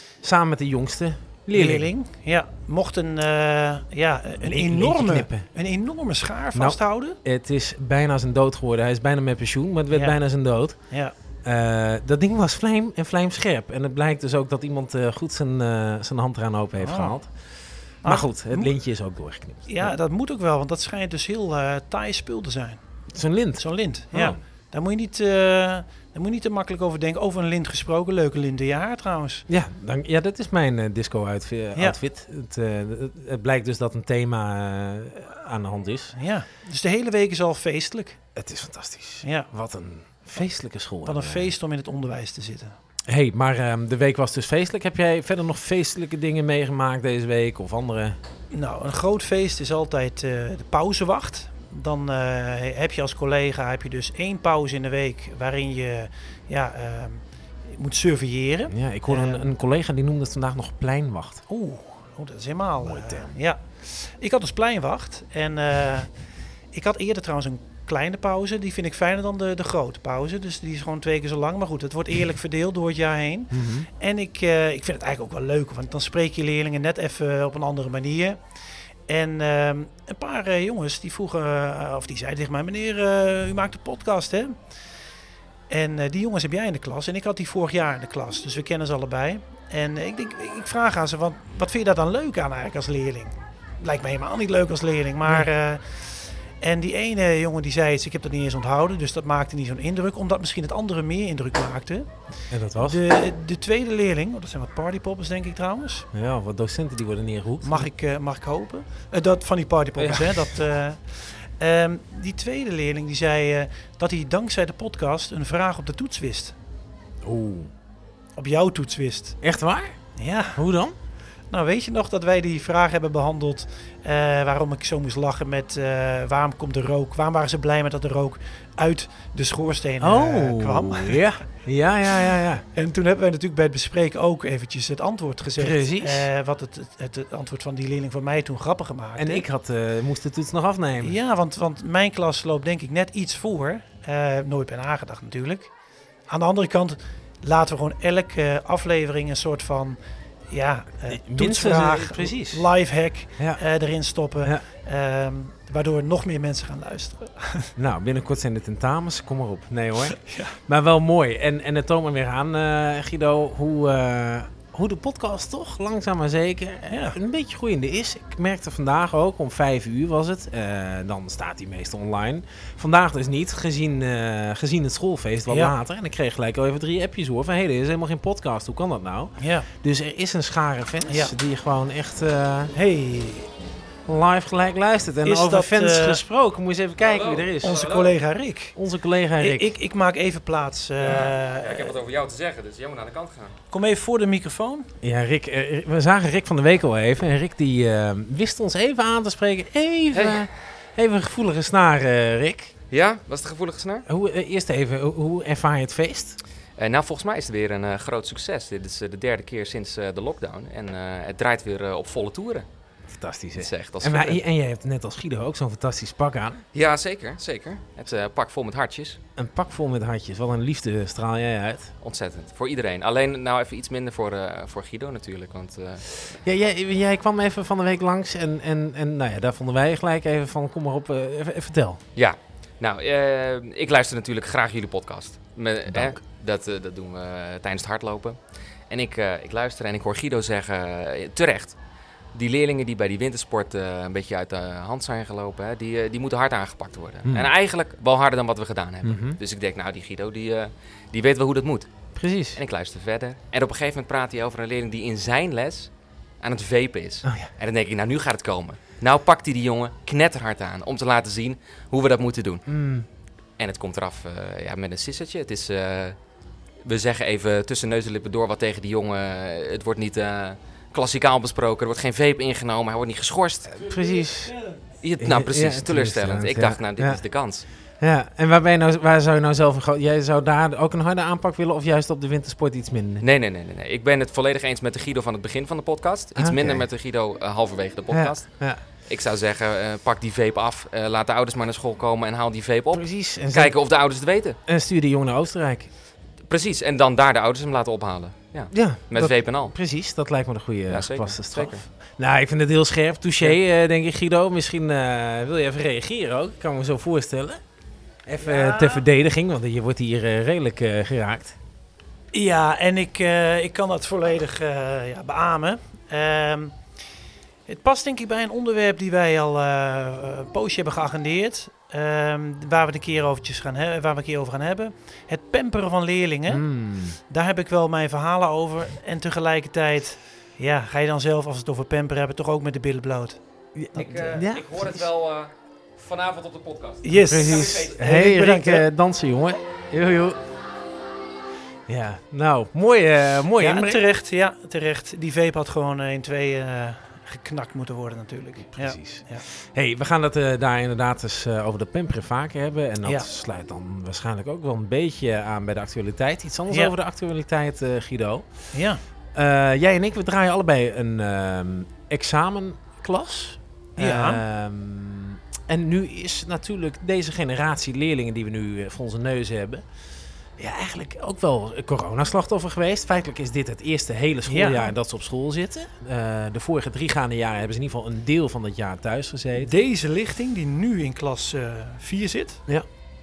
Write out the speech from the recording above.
samen met de jongste leerling. leerling. Ja, mocht een, eh, ja, een Leer- enorme... leerknippen. een enorme schaar Nou. vasthouden. Het is bijna zijn dood geworden. Hij is bijna met pensioen, maar het werd Ja. bijna zijn dood. Ja, Eh, dat ding was vlijm en vlijmscherp. En het blijkt dus ook dat iemand eh, goed zijn, eh, zijn hand eraan open heeft Ah. gehaald. Maar Ah, goed, het mo- lintje is ook doorgeknipt. ja, dat moet ook wel, want dat schijnt dus heel eh taai spul te zijn. Zo'n lint. Zo'n lint. Oh. Ja. Daar, moet je niet, eh, daar moet je niet te makkelijk over denken. Over een lint gesproken, leuke lint in je haar trouwens. Ja, dank, ja, dat is mijn eh, disco-outfit. eh, Ja. outfit. Het, eh, het, het blijkt dus dat een thema eh, aan de hand is. Ja, dus de hele week is al feestelijk. Het is fantastisch. Ja, Wat een feestelijke school. wat een hebben we. feest om in het onderwijs te zitten. hey, maar ehm, de week was dus feestelijk. Heb jij verder nog feestelijke dingen meegemaakt deze week of andere? Nou, een groot feest is altijd eh, de pauzewacht. Dan eh, heb je als collega heb je dus één pauze in de week waarin je ja, ehm, moet surveilleren. Ja, ik hoor een, Ehm. een collega die noemde het vandaag nog pleinwacht. Oeh, oh, dat is helemaal... Mooie eh, term. ja. Ik had dus pleinwacht en eh, ik had eerder trouwens een kleine pauze. Die vind ik fijner dan de, de grote pauze. Dus die is gewoon twee keer zo lang. Maar goed, het wordt eerlijk verdeeld door het jaar heen. Mhm. En ik, eh, ik vind het eigenlijk ook wel leuk, want dan spreek je leerlingen net even op een andere manier. En ehm, een paar eh, jongens die vroegen, eh, of die zeiden tegen mij, meneer, eh, u maakt een podcast hè? En eh, die jongens heb jij in de klas en ik had die vorig jaar in de klas, dus we kennen ze allebei. En eh, ik, denk, ik vraag aan ze, wat, wat vind je daar dan leuk aan eigenlijk als leerling? Lijkt me helemaal niet leuk als leerling, maar... eh, en die ene jongen die zei iets, ik heb dat niet eens onthouden, dus dat maakte niet zo'n indruk, omdat misschien het andere meer indruk maakte. En dat was? De, de tweede leerling, oh, dat zijn wat partypoppers denk ik trouwens. Ja, wat docenten die worden neergeroept. Mag ik, eh, mag ik hopen? Eh, dat, van die partypoppers, Ja. hè. Dat, eh, ehm, die tweede leerling die zei eh, dat hij dankzij de podcast een vraag op de toets wist. Oeh. Op jouw toets wist. Echt waar? Ja, Hoe dan? nou weet je nog dat wij die vraag hebben behandeld eh, waarom ik zo moest lachen met eh, waarom komt de rook? Waarom waren ze blij met dat de rook uit de schoorsteen eh, Oh. kwam? ja. Ja, ja, ja, ja. En toen hebben wij natuurlijk bij het bespreken ook eventjes het antwoord gezegd. Precies. Eh, wat het, het, het- het antwoord van die leerling van mij toen grappig gemaakt. En hè? ik had, eh, moest de toets nog afnemen. Ja, want, want mijn klas loopt denk ik net iets voor. Eh, nooit bij nagedacht natuurlijk. Aan de andere kant laten we gewoon elke aflevering een soort van... Ja, eh Eh, toetsvraag, minstens, eh, precies. lifehack Ja. eh, erin stoppen. Ja. Ehm, waardoor nog meer mensen gaan luisteren. Nou, binnenkort zijn de tentamens. Kom maar op. Nee hoor. Maar wel mooi. En, en het toont maar weer aan, eh, Guido, hoe, eh, hoe de podcast toch langzaam maar zeker eh, Ja. een beetje groeiende is. Ik merkte vandaag ook, om vijf uur was het. eh, dan staat die meestal online. Vandaag dus niet, gezien, eh, gezien het schoolfeest wat Ja. later. En ik kreeg gelijk al even drie appjes hoor. Van hé, er is helemaal geen podcast. Hoe kan dat nou? Ja. Dus er is een schare fans Ja. die gewoon echt eh, Hey, live gelijk luistert. En Is over dat, fans eh, gesproken, moet je eens even kijken wie er is. onze collega Rick. Onze collega Ik, Rick. ik, ik maak even plaats. eh, Ja, ik heb wat over jou te zeggen, dus jij moet naar de kant gaan. Kom even voor de microfoon. Ja, Rick, eh, we zagen Rick van de week al even. En Rick die eh, wist ons even aan te spreken. Even, Hey. even een gevoelige snaar, eh, Rick. Ja, was het gevoelig snaar? Hoe, eh, eerst even, hoe, hoe ervaar je het feest? Eh, nou, volgens mij is het weer een eh, groot succes. Dit is eh, de derde keer sinds eh, de lockdown en eh, het draait weer eh, op volle toeren. Fantastisch, Het hè? is echt als En, wij- verrekt. en jij hebt net als Guido ook zo'n fantastisch pak aan. Ja, zeker, zeker. Het eh, pak vol met hartjes. Een pak vol met hartjes. Wat een liefde straal jij uit. Ontzettend. Voor iedereen. Alleen nou even iets minder voor, eh, voor Guido natuurlijk. Want eh, Ja, jij, jij kwam even van de week langs en, en, en nou ja, daar vonden wij gelijk even van, kom maar op, eh, even- even vertel. ja, nou, eh, ik luister natuurlijk graag jullie podcast. Me- Dank. hè, dat, eh, dat doen we eh, tijdens het hardlopen. En ik, eh, ik luister en ik hoor Guido zeggen, eh, terecht, die leerlingen die bij die wintersport eh, een beetje uit de hand zijn gelopen, hè, die, eh, die moeten hard aangepakt worden. Hmm. En eigenlijk wel harder dan wat we gedaan hebben. Mhm. Dus ik denk, nou, die Guido, die, eh, die weet wel hoe dat moet. Precies. En ik luister verder. En op een gegeven moment praat hij over een leerling die in zijn les aan het vepen is. Oh ja. En dan denk ik, nou, nu gaat het komen. Nou pakt hij die jongen knetterhard aan om te laten zien hoe we dat moeten doen. Mm. En het komt eraf eh, ja, met een sissertje. Het is, eh, we zeggen even tussen neus en lippen door wat tegen die jongen. Het wordt niet eh, klassikaal besproken. Er wordt geen vape ingenomen. Hij wordt niet geschorst. Precies. Je- Ja, nou, precies. ja, teleurstellend. Ik ja. dacht, nou, dit Ja. is de kans. Ja, en waar, ben je nou, waar zou je nou zelf een gro- Jij zou daar ook een harde aanpak willen of juist op de wintersport iets minder? Nee, nee, nee, nee. nee. Ik ben het volledig eens met de Guido van het begin van de podcast. Iets Ah, oké. minder met de Guido eh, halverwege de podcast. Ja, ja. Ik zou zeggen, eh, pak die vape af. eh, laat de ouders maar naar school komen en haal die vape op. Precies. En, Kijken of de ouders het weten. en stuur die jongen naar Oostenrijk. Precies. En dan daar de ouders hem laten ophalen. Ja. Ja, Met dat- vape en al. Precies, dat lijkt me een goede Ja, eh, zeker, gepaste straf. zeker. Nou, ik vind het heel scherp. Touché, eh, denk ik, Guido. Misschien eh, wil je even reageren ook. Ik kan me zo voorstellen. Even eh, ter verdediging, want je wordt hier eh, redelijk eh, geraakt. Ja, en ik, eh, ik kan dat volledig eh, ja, beamen. Ehm, het past denk ik bij een onderwerp die wij al eh, een poosje hebben geagendeerd. ehm, waar, we het een keer overtjes gaan he- waar we een keer over gaan hebben. Het pamperen van leerlingen. Mm. Daar heb ik wel mijn verhalen over. En tegelijkertijd ja, ga je dan zelf, als we het over pamperen hebben, toch ook met de billen bloot. eh, Ja, ik hoor het wel eh, vanavond op de podcast. Yes. Precies. Hey, Hey, Rick, bedankt, hè. eh, dansen, jongen. Yo, yo. Ja, nou, mooi, eh, mooi ja, inbreng. terecht, ja, terecht. Die vape had gewoon eh, in twee eh, geknakt moeten worden natuurlijk. Ja. Precies. ja. Hey, we gaan het eh, daar inderdaad eens eh, over de Pempre vaker hebben. En dat Ja. sluit dan waarschijnlijk ook wel een beetje aan bij de actualiteit. Iets anders Ja. over de actualiteit, eh, Guido. ja. Eh, jij en ik, we draaien allebei een ehm, examenklas. Ja. Ehm, En nu is natuurlijk deze generatie leerlingen die we nu eh, voor onze neus hebben... Ja, eigenlijk ook wel coronaslachtoffer geweest. Feitelijk is dit het eerste hele schooljaar Ja. dat ze op school zitten. Eh, de vorige drie gaande jaren hebben ze in ieder geval een deel van dat jaar thuis gezeten. Deze lichting, die nu in klas eh 4 zit, Ja.